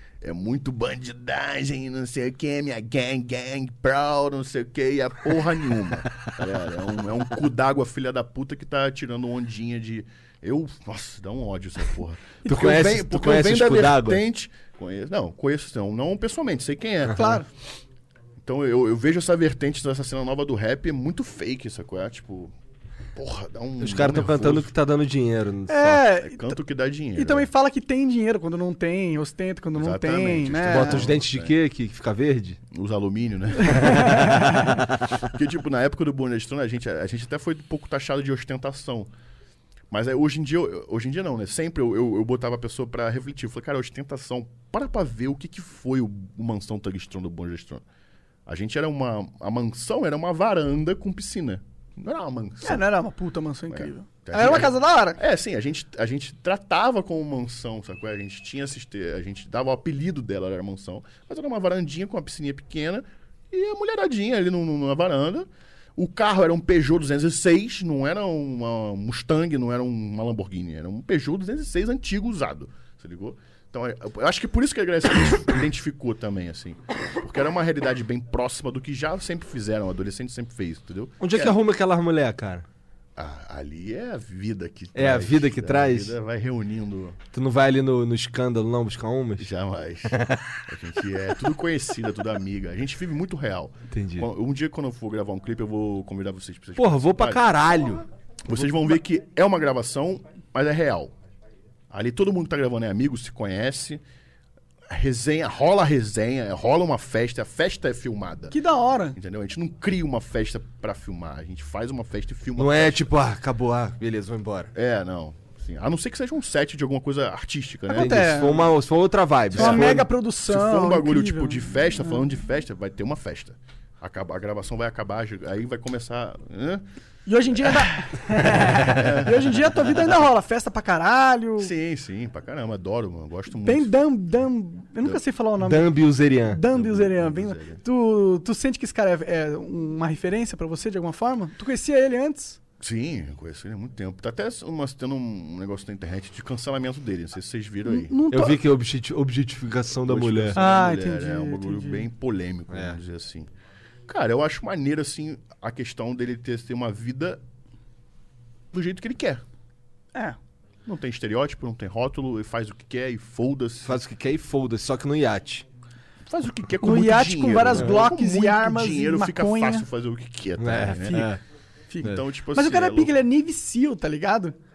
É muito bandidagem, não sei o que, minha gang, gang, proud, não sei o que, e a porra nenhuma. tá ligado? É um, é um cu d'água, filha da puta, que tá tirando ondinha de. Eu. Nossa, dá um ódio essa porra. Tu Porque eu conhece- venho- tu porque conhece eu os venho cu da d'água? vertente. Conheço, não, conheço não, não pessoalmente, sei quem é. Claro. Então eu, eu vejo essa vertente dessa cena nova do rap é muito fake, essa coisa. Tipo, porra, dá um. Os caras dá um estão cantando que nervoso. tá dando dinheiro. só. É, É, canto que dá dinheiro. e também né? fala que tem dinheiro quando não tem, ostenta quando não tem, Exatamente, né? ostenta. Bota os dentes de quê que fica verde? Os alumínio, né? Porque, tipo, na época do Bundestron, a gente, a gente até foi um pouco taxado de ostentação. Mas aí, hoje em dia, eu- hoje em dia não, né? Sempre eu, eu, eu botava a pessoa pra refletir. Eu falei, cara, ostentação, para pra ver o que, que foi o, o mansão Tugstron do Bundestron. A gente era uma. A mansão era uma varanda com piscina. Não era uma mansão. É, não era uma puta mansão incrível. É. Era uma casa da hora. É, sim, a gente, a gente tratava como mansão, sacou? A gente tinha assiste... a gente dava o apelido dela, era mansão, mas era uma varandinha com uma piscininha pequena e a mulheradinha ali no, no- na varanda. O carro era um Peugeot 206, não era uma Mustang, não era uma Lamborghini, era um Peugeot 206 antigo usado, você ligou? Então, é- eu acho que por isso que a galera se identificou também, assim. Porque era uma realidade bem próxima do que já sempre fizeram, o adolescente sempre fez, entendeu? Onde é que arruma aquelas mulher, cara? Ah, ali é a vida que É a vida que né? traz. A vida vai reunindo Tu não vai ali no, no escândalo não buscar umas? jamais. a gente é tudo conhecida, tudo amiga. A gente vive muito real. Entendi. Quando- Um dia, quando eu for gravar um clipe, eu vou convidar vocês pra vocês. Porra, vou pra participarem. caralho. Vocês vão ver que é uma gravação, mas é real. Ali todo mundo que tá gravando é amigo, se conhece. A Resenha, rola a resenha, rola uma festa, a festa é filmada. Que da hora. Entendeu? A gente não cria uma festa pra filmar, a gente faz uma festa e filma. Não é tipo, ah, acabou, ah, beleza, vou embora. É, não. Sim. A não ser que seja um set de alguma coisa artística, né? Acontece. É. Se, for uma, se for outra vibe. É uma se for- mega Se produção. for um bagulho é incrível. tipo de festa, falando de festa, vai ter uma festa. Acaba, a gravação vai acabar, aí vai começar. né? E hoje em dia ainda. e hoje em dia a tua vida ainda rola. Festa pra caralho. Sim, sim, pra caramba, adoro, mano. Gosto muito. Tem Dan. Dan. Eu nunca sei falar o nome. Dan Bilzerian. Dan Bilzerian. Bem... Bilzerian. Tu, tu sente que esse cara é, é uma referência pra você de alguma forma? Tu conhecia ele antes? Sim, eu conheço ele há muito tempo. Tá até uma, tendo um negócio na internet de cancelamento dele. Não sei se vocês viram aí. Não tô- Eu vi que é objeti- objetificação da mulher. Objetificação da Ah, mulher, entendi, É um bagulho entendi. bem polêmico, É. vamos dizer assim. Cara, eu acho maneiro, assim, a questão dele ter, ter uma vida do jeito que ele quer. É. Não tem estereótipo, não tem rótulo, ele faz o que quer e folda-se. Faz o que quer e foda-se, só que no iate. Faz o que quer com No muito iate dinheiro. com várias né? Glocks Com muito e armas e dinheiro fica maconha. fácil fazer o que quer, tá? É, né? fica. Fica. Então, tipo Mas assim, o cara é pica, louco. ele é Navy SEAL, tá ligado?